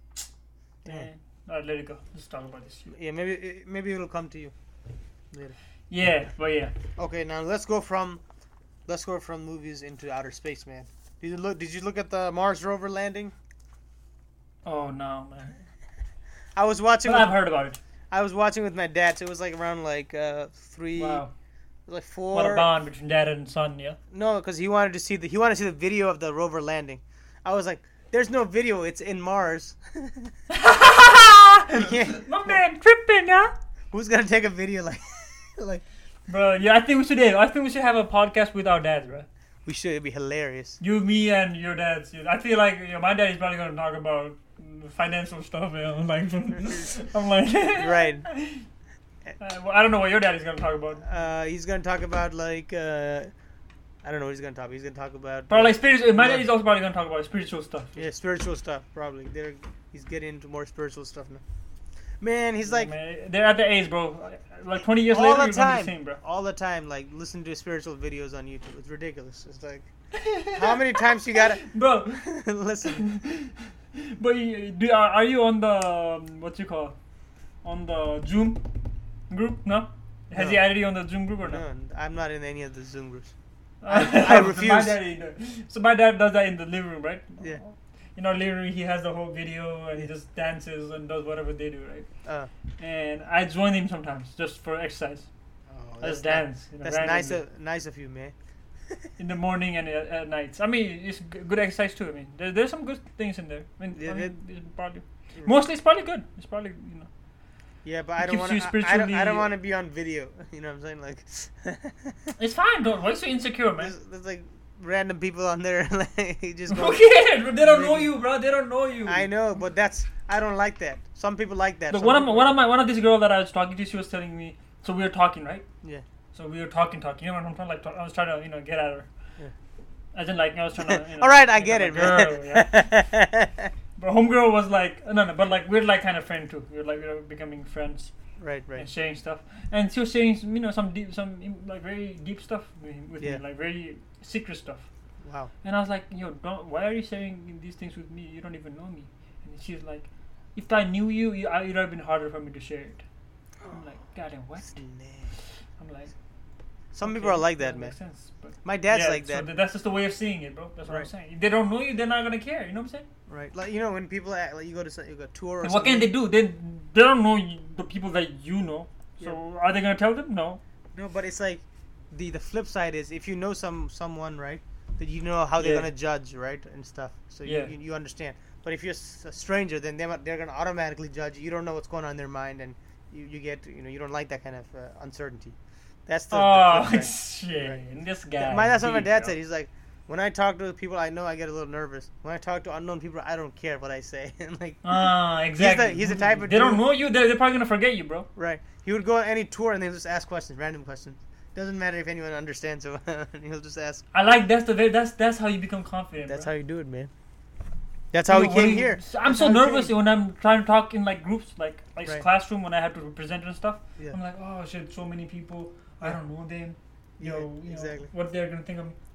Damn. Alright, let it go. Let's talk about this. yeah maybe it- maybe it'll come to you Yeah, but yeah. okay now let's go from let's go from movies into outer space man did you look did you look at the mars rover landing Oh no, man. i was watching But I've with, heard about it. i was watching with my dad so it was like around like uh three Wow. like What a four bond between dad and son, yeah. No, because he wanted to see the he wanted to see the video of the rover landing. I was like, "There's no video. It's in Mars. Yeah. My man tripping, huh? Who's gonna take a video like, like Bro, yeah, I think we should. do it. I think we should have a podcast with our dads, bro. we should? It'd be hilarious. You, me, and your dads. yeah. I feel like you know, my dad is probably gonna talk about mm, financial stuff. Yeah. I'm like, I'm like, Right. Uh, well, I don't know what your dad is gonna talk about. Uh, he's gonna talk about like uh, I don't know. What he's gonna talk. He's gonna talk about But like spiritual, my Yeah. dad is also probably gonna talk about spiritual stuff. yeah, spiritual stuff. Probably there. He's getting into more spiritual stuff now. Man, he's like Man, they're at the age, bro. Like 20 years all later, the you're gonna be time, the same, bro. all the time. Like listen to spiritual videos on YouTube. It's ridiculous. It's like how many times you gotta bro? listen. but you, do, are, are you on the um, what you call on the Zoom group? No. Has No. he added you on the Zoom group or no? No, I'm not in any of the Zoom groups. I So my refuse. dad, you know- so my dad does that in the living room, right? Yeah. In our living room, he has the whole video and he just dances and does whatever they do, right? Uh, And I join him sometimes just for exercise. oh, I that's just not- dance. you know, That's nice randomly. of, nice of you, man. in the morning and at, at nights. I mean, it's g- good exercise too. I mean, there, there's some good things in there. I mean, Yeah, I mean, it's probably Yeah. mostly it's probably good. It's probably you know. Yeah, but It I don't keeps want you to. I, I don't, I don't spiritually- want to be on video. You know what I'm saying? Like, It's fine, don't. Why so insecure, man? there's, there's like random people on there. Like, you just go. Who cares? Bro, they don't know you, bro. They don't know you. I know, but that's I don't like that. Some people like that. Look, some one of my, people- one of my one of this girl that I was talking to, she was telling me. So we were talking, right? Yeah. So we were talking, talking. You know what I'm trying like? Talk, I was trying to you know get at her. Yeah. As in, like, I was trying to. You know, All right, I make get up it, a girl, man. yeah. But homegirl was like, uh, no, no, but like we're like kind of friend too. We're like we're becoming friends. right, right. and sharing stuff. And she was sharing, you know, some deep, some like very deep stuff with me- with Yeah. me, like very secret stuff. Wow. And I was like, yo, don't, why are you sharing these things with me? You don't even know me. And she's like, if I knew you, you I- it would have been harder for me to share it. Oh. I'm like, God, and what? I'm like, Some people okay, are like that, man. makes sense. But My dad's yeah, like so that. th- that's just the way of seeing it, bro. That's what I'm Right. saying. If they don't know you, they're not gonna care. You know what I'm saying? Right. Like you know when people act, like you go to some- you go tour or And what something. can they do? They they don't know you, the people that you know. So are they gonna tell them? No. No, but it's like the the flip side is if you know some someone right, that you know how they're Yeah. gonna judge right and stuff, so Yeah. you, you you understand. But if you're s- a stranger, then they might- they're gonna automatically judge. You You don't know what's going on in their mind, and you, you get you know you don't like that kind of uh, uncertainty. That's the, the Oh flip side. shit! This guy. That- my, that's what my deep, dad bro. said. He's like, When I talk to the people I know, I get a little nervous. When I talk to unknown people, I don't care what I say. and like, Ah, exactly. he's the type of They don't dude- know you. They're, they're probably gonna forget you, bro. right? He would go on any tour and they'll just ask questions, random questions. Doesn't matter if anyone understands him. he'll just ask. I like that's the very that's that's how you become confident. That's bro. how you do it, man. That's how we You know, when came you- here. so- I'm That's so how we nervous came. when I'm trying to talk in like groups, like like Right. classroom when I have to present and stuff. Yeah. I'm like, oh shit, so many people. I Yeah. don't know them. Yeah, You know, you exactly. know what they're gonna think of me.